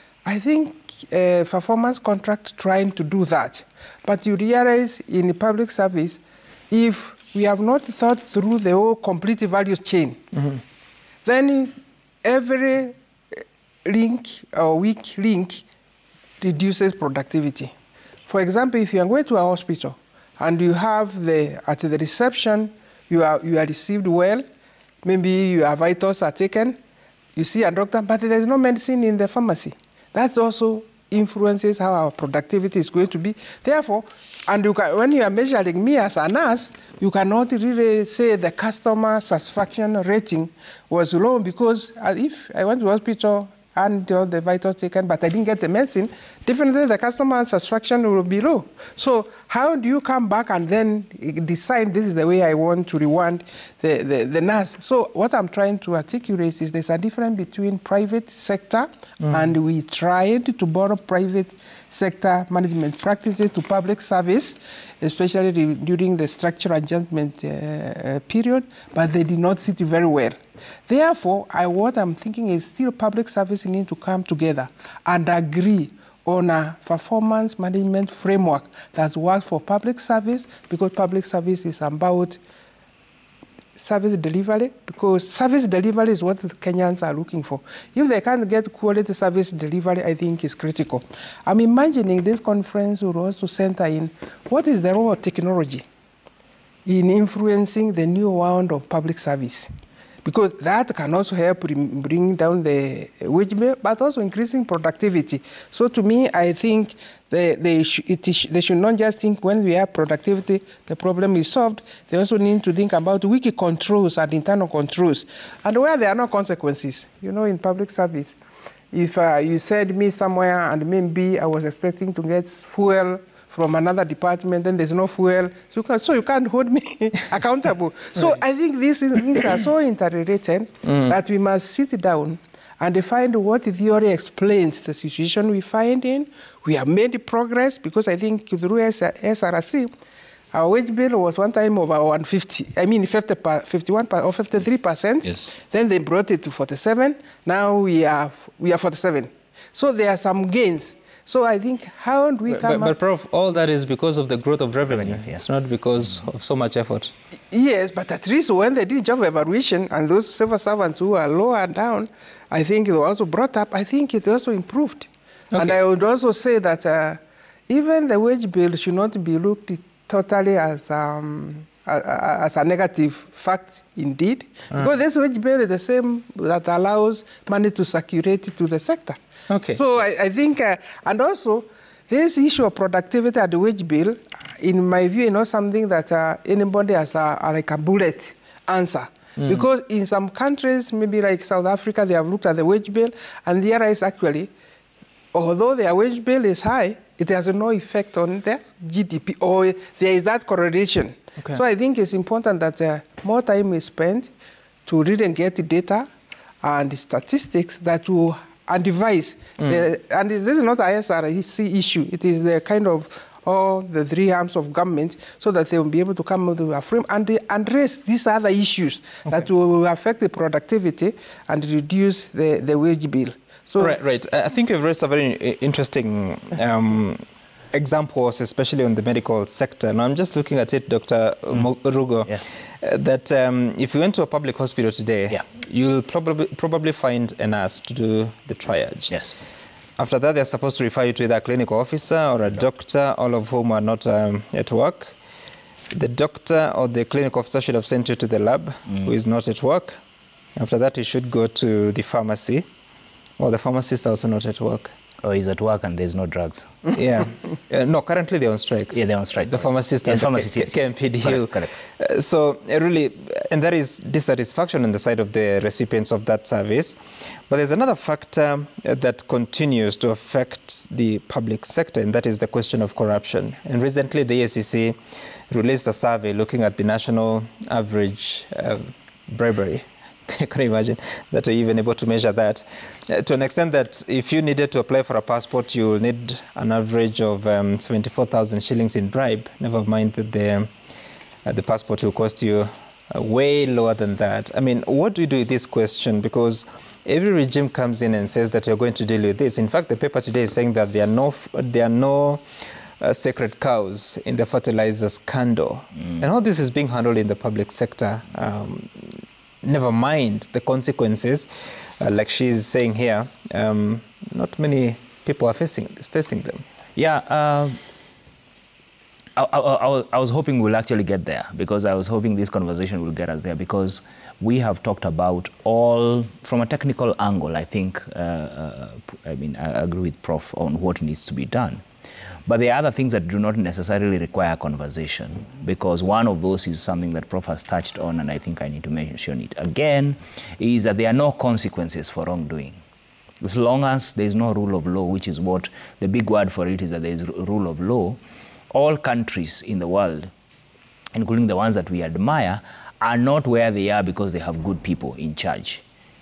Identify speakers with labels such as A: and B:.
A: I think uh, performance contract trying to do that, but you realize in the public service, if we have not thought through the whole complete value chain, then every link or weak link reduces productivity. For example, if you are going to a hospital and you have the at the reception, you are you are received well, maybe your vitals are taken, you see a doctor, but there is no medicine in the pharmacy. That also influences how our productivity is going to be. Therefore, and you can, when you are measuring me as a nurse, you cannot really say the customer satisfaction rating was low because uh, if I went to hospital and all the vitals taken, but I didn't get the medicine, definitely the customer satisfaction will be low. So how do you come back and then decide this is the way I want to reward the, the, the nurse? So what I'm trying to articulate is there's a difference between private sector mm. and we tried to borrow private sector management practices to public service, especially during the structural adjustment uh, uh, period, but they did not sit very well. Therefore, I, what I'm thinking is still public service need to come together and agree on a performance management framework that works for public service because public service is about service delivery because service delivery is what the Kenyans are looking for. If they can't get quality service delivery, I think is critical. I'm imagining this conference will also center in what is the role of technology in influencing the new round of public service. Because that can also help bring down the wage bill, but also increasing productivity. So to me, I think they, they, sh- they should not just think when we have productivity, the problem is solved. They also need to think about wiki controls and internal controls, and where there are no consequences. You know, in public service, if uh, you send me somewhere and maybe I was expecting to get fuel from another department, then there's no fuel, so you, can, so you can't hold me accountable. So I think these things are so interrelated mm. that we must sit down and find what theory explains the situation we find in. We have made progress because I think through S- SRC, our wage bill was one time over 150. I mean, 50 51 or 53 percent.
B: Yes.
A: Then they brought it to 47. Now we are we are 47. So there are some gains. So I think how do we
C: But,
A: come
C: but,
A: up?
C: Prof, all that is because of the growth of revenue.
D: yeah.
C: It's not because of so much effort.
A: Yes, but at least when they did job evaluation and those civil servants who are lower down, I think it was also brought up. I think it also improved. And I would also say that uh, even the wage bill should not be looked totally as um, a- a- as a negative fact indeed, because this wage bill is the same that allows money to circulate to the sector.
C: Okay.
A: So I, I think, uh, and also this issue of productivity at the wage bill, in my view, is not something that uh, anybody has a, a- like a bullet answer. Because in some countries, maybe like South Africa, they have looked at the wage bill, and there is actually, although their wage bill is high, it has no effect on their GDP, or there is that correlation.
C: Okay.
A: So I think it's important that uh, more time is spent to really get the data and the statistics that will advise. The, and this is not a SRC issue. It is the kind of all the three arms of government so that they will be able to come up with a frame and they address these other issues that will affect the productivity and reduce the, the wage bill. So
C: right, right. I I think you've raised a very interesting um, examples, especially on the medical sector. Now, I'm just looking at it, Dr. Mo- Rugo,
D: Yeah.
C: uh, that um, if you went to a public hospital today,
D: Yeah.
C: you'll probably, probably find a nurse to do the triage.
D: Yes.
C: After that, they're supposed to refer you to either a clinical officer or a doctor, all of whom are not um, at work. The doctor or the clinical officer should have sent you to the lab, who is not at work. After that, you should go to the pharmacy. Well, the pharmacist is also not at work.
D: Or he's at work and there's no drugs.
C: yeah. Uh, no, currently they're on strike.
D: Yeah, they're on strike.
C: The pharmacist
D: Yes,
C: and the
D: pharmacists,
C: K-
D: yes.
C: KMPDU.
D: Correct, correct.
C: Uh, so uh, really, and there is dissatisfaction on the side of the recipients of that service. But there's another factor uh, that continues to affect the public sector, and that is the question of corruption. And recently, the EACC released a survey looking at the national average uh, bribery. Can you imagine that we're even able to measure that? Uh, to an extent that if you needed to apply for a passport, you will need an average of um, 74,000 shillings in bribe, never mind that the uh, the passport will cost you uh, way lower than that. I mean, what do you do with this question? Because every regime comes in and says that you're going to deal with this. In fact, the paper today is saying that there are no, there are no uh, sacred cows in the fertilizer scandal. And all this is being handled in the public sector. Um, never mind the consequences, uh, like she's saying here, um, not many people are facing, facing them.
D: Yeah, uh, I, I, I, was hoping we'll actually get there because I was hoping this conversation will get us there because we have talked about all, from a technical angle, I think, uh, uh, I mean, I agree with Prof on what needs to be done. But there are other things that do not necessarily require conversation because one of those is something that Prof has touched on and I think I need to mention it again, is that there are no consequences for wrongdoing. As long as there is no rule of law, which is what the big word for it is that there is rule of law, all countries in the world, including the ones that we admire, are not where they are because they have good people in charge,